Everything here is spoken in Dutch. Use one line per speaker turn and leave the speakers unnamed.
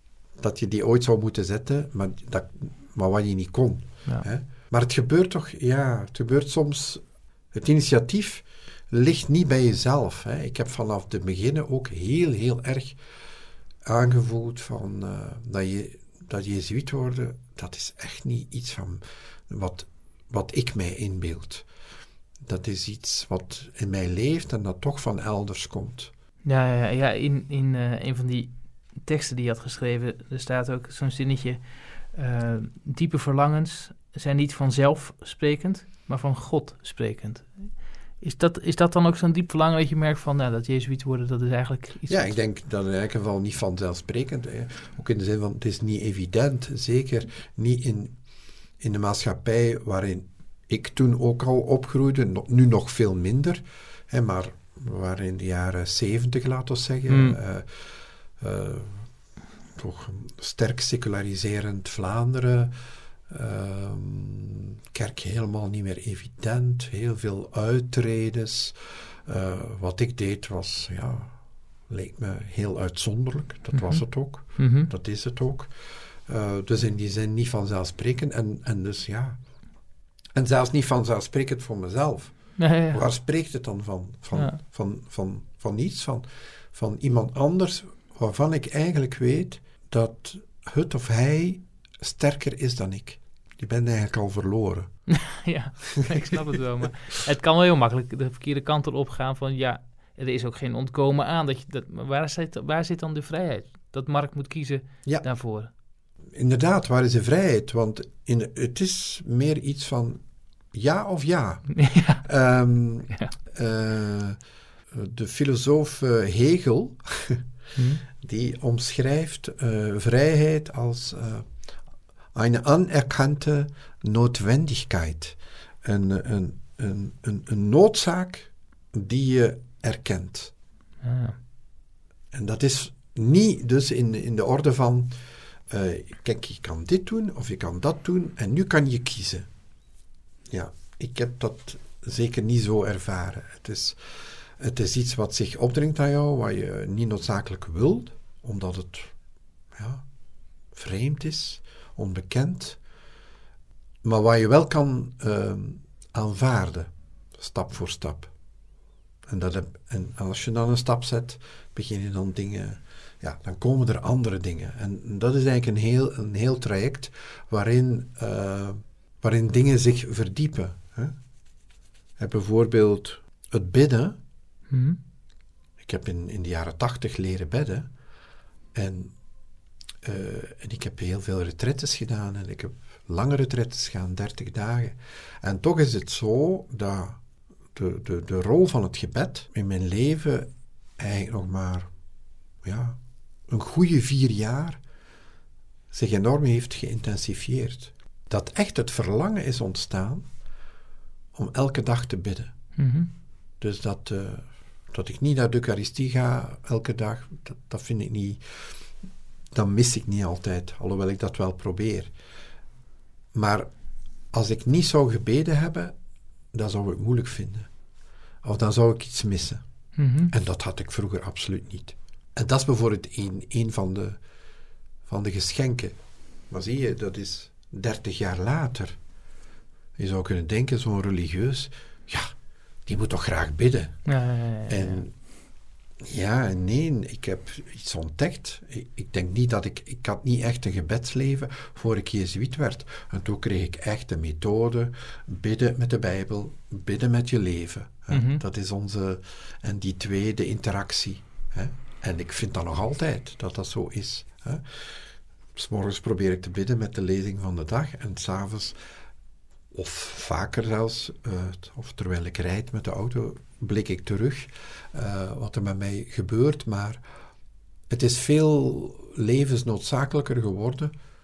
dat je die ooit zou moeten zetten, maar, dat, maar wat je niet kon.
Ja.
Hè? Maar het gebeurt toch, ja, het gebeurt soms, het initiatief ligt niet bij jezelf. Hè. Ik heb vanaf het begin ook heel, heel erg aangevoeld van uh, dat je dat jezuïet worden, dat is echt niet iets van wat, wat ik mij inbeeld. Dat is iets wat in mij leeft en dat toch van elders komt.
Ja, ja, ja in, in uh, een van die teksten die je had geschreven, er staat ook zo'n zinnetje: uh, diepe verlangens zijn niet vanzelf sprekend, maar van God sprekend. Is dat, is dat dan ook zo'n diep verlangen dat je merkt van nou, dat Jezuïet worden, dat is eigenlijk iets.
Ja,
wat...
ik denk dat in elk geval niet vanzelfsprekend. Hè. Ook in de zin van het is niet evident, zeker niet in, in de maatschappij waarin ik toen ook al opgroeide, nu nog veel minder, hè, maar waar in de jaren zeventig, laten we zeggen,
mm.
uh, uh, toch sterk seculariserend Vlaanderen. Uh, kerk helemaal niet meer evident, heel veel uittredens. Uh, wat ik deed was, ja, leek me heel uitzonderlijk. Dat mm -hmm. was het ook.
Mm -hmm.
Dat is het ook. Dus in die zin niet vanzelfsprekend. En, en dus ja. En zelfs niet vanzelfsprekend voor mezelf.
Ja, ja, ja.
Waar spreekt het dan van? Van, van, van, van, van iets, van, van iemand anders waarvan ik eigenlijk weet dat het of hij sterker is dan ik. Je bent eigenlijk al verloren.
ja, ik snap het wel. Maar het kan wel heel makkelijk de verkeerde kant erop gaan van ja, er is ook geen ontkomen aan. Dat je, dat, waar, zit, waar zit dan de vrijheid? Dat Mark moet kiezen
ja.
daarvoor.
Inderdaad, waar is de vrijheid? Want in, het is meer iets van ja of ja.
ja.
Ehm,
Ja.
eh, de filosoof eh, Hegel,
Hm.
die omschrijft eh, vrijheid als eh een anerkannte Notwendigkeit. Een, een, een, een, een noodzaak die je erkent.
Ah.
En dat is niet dus in, in de orde van, eh, kijk, je kan dit doen of je kan dat doen en nu kan je kiezen. Ja, ik heb dat zeker niet zo ervaren. Het is, het is iets wat zich opdringt aan jou, wat je niet noodzakelijk wilt, omdat het ja, vreemd is, onbekend, maar wat je wel kan ehm, aanvaarden, stap voor stap. En, dat en als je dan een stap zet, begin je dan dingen, ja, dan komen er andere dingen. En dat is eigenlijk een heel, een heel traject waarin, eh, waarin dingen zich verdiepen. Hè? En bijvoorbeeld het bidden.
Hm.
Ik heb in, in de jaren tachtig leren bidden. En, eh, en ik heb heel veel retretes gedaan. En ik heb lange retretes gedaan, 30 dagen. En toch is het zo dat de, de, de rol van het gebed in mijn leven eigenlijk nog maar ja, een goede vier jaar zich enorm heeft geïntensifieerd. Dat echt het verlangen is ontstaan om elke dag te bidden.
Mhm.
Dus dat, eh, dat ik niet naar de Eucharistie ga elke dag, dat, dat vind ik niet. Dat mis ik niet altijd, alhoewel ik dat wel probeer. Maar als ik niet zou gebeden hebben, dan zou ik het moeilijk vinden. Of dan zou ik iets missen.
Mhm.
En dat had ik vroeger absoluut niet. En dat is bijvoorbeeld een, een van, de, van de geschenken. Maar zie je, dat is dertig jaar later. Je zou kunnen denken, zo'n religieus, ja, die moet toch graag bidden.
Ja, ja, ja.
En ja en nee, ik heb iets ontdekt. Ik, ik denk niet dat ik... Ik had niet echt een gebedsleven voor ik jezuïet werd. En toen kreeg ik echt de methode, bidden met de Bijbel, bidden met je leven.
Mhm.
Dat is onze... En die twee, de interactie. Hè. En ik vind dat nog altijd, dat dat zo is. Hè. S morgens probeer ik te bidden met de lezing van de dag en s'avonds of vaker zelfs, eh, of terwijl ik rijd met de auto, blik ik terug eh, wat er met mij gebeurt. Maar het is veel levensnoodzakelijker geworden